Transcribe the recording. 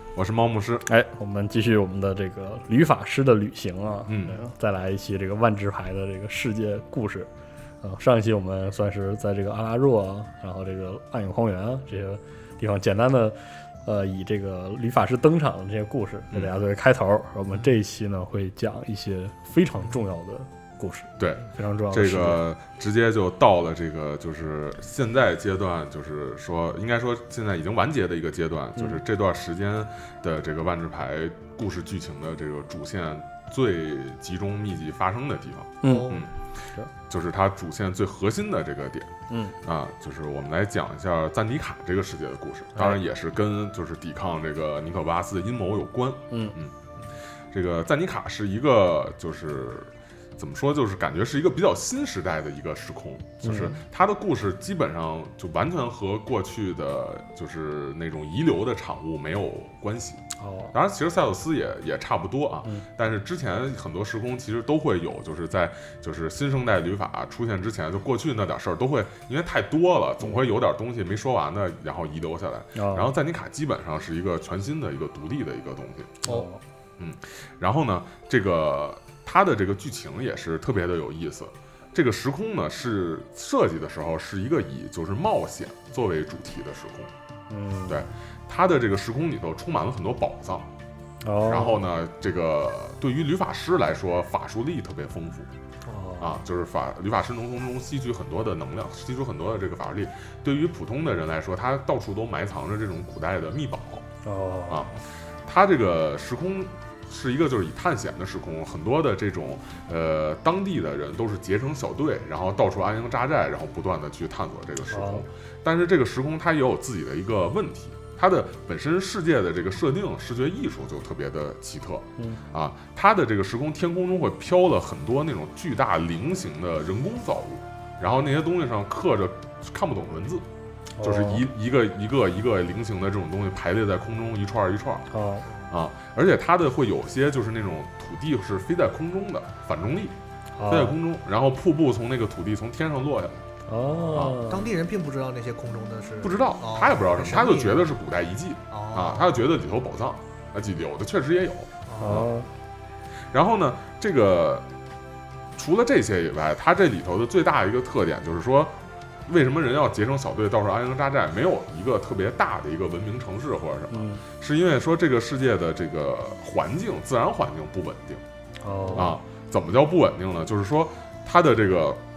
我是猫牧师，哎，我们继续我们的这个旅法师的旅行啊，嗯对，再来一期这个万智牌的这个世界故事。啊、上一期我们算是在这个阿拉若啊，然后这个暗影荒原啊这些地方简单的，呃，以这个旅法师登场的这些故事给大家作为开头。然后我们这一期呢会讲一些非常重要的故事，对，非常重要的这事件个直接就到了这个就是现在阶段，就是说应该说现在已经完结的一个阶段，嗯就是这段时间的这个万智牌故事剧情的这个主线最集中密集发生的地方，哦嗯嗯是就是它主线最核心的这个点嗯啊，就是我们来讲一下赞迪卡这个世界的故事，哎当然也是跟就是抵抗这个尼可巴斯的阴谋有关。嗯这个赞尼卡是一个就是怎么说，就是感觉是一个比较新时代的一个时空，就是嗯它的故事基本上就完全和过去的就是那种遗留的产物没有关系。哦当然，其实塞鲁斯也也差不多啊，嗯但是之前很多时空其实都会有，就是在就是新生代旅法出现之前，就过去那点事儿都会因为太多了，总会有点东西没说完的，然后遗留下来。然然后赞尼卡基本上是一个全新的一个独立的一个东西。哦然后呢，这个它的这个剧情也是特别的有意思。这个时空呢是设计的时候是一个以就是冒险作为主题的时空，嗯对它的这个时空里头充满了很多宝藏。哦然后呢，这个对于旅法师来说，法术力特别丰富。哦啊，就是法理发师能从中吸取很多的能量，吸取很多的这个法力。对于普通的人来说，他到处都埋藏着这种古代的秘宝哦啊。他这个时空是一个就是以探险的时空，很多的这种呃当地的人都是结成小队，然后到处安营扎寨，然后不断的去探索这个时哦空。但是这个时空它也有自己的一个问题。它的本身世界的这个设定，视觉艺术就特别的奇特，嗯啊，它的这个时空天空中会飘了很多那种巨大菱形的人工造物，然后那些东西上刻着看不懂的文字，就是哦一一个一个一个菱形的这种东西排列在空中一串儿一串儿哦啊，而且它的会有些就是那种土地是飞在空中的反重力，哦飞在空中，然后瀑布从那个土地从天上落下来，哦，呃当地人并不知道那些空中的是不知道哦他也不知道什么，他很神就秘觉得是古代遗迹啊哦，，他就觉得里头宝藏啊，有的确实也有，哦哦然后呢，这个除了这些以外，它这里头的最大一个特点就是说，为什么人要结成小队到处安营扎寨？没有一个特别大的一个文明城市或者什么，嗯是因为说这个世界的这个环境、自然环境不稳定哦啊。怎么叫不稳定呢？就是说它的这个，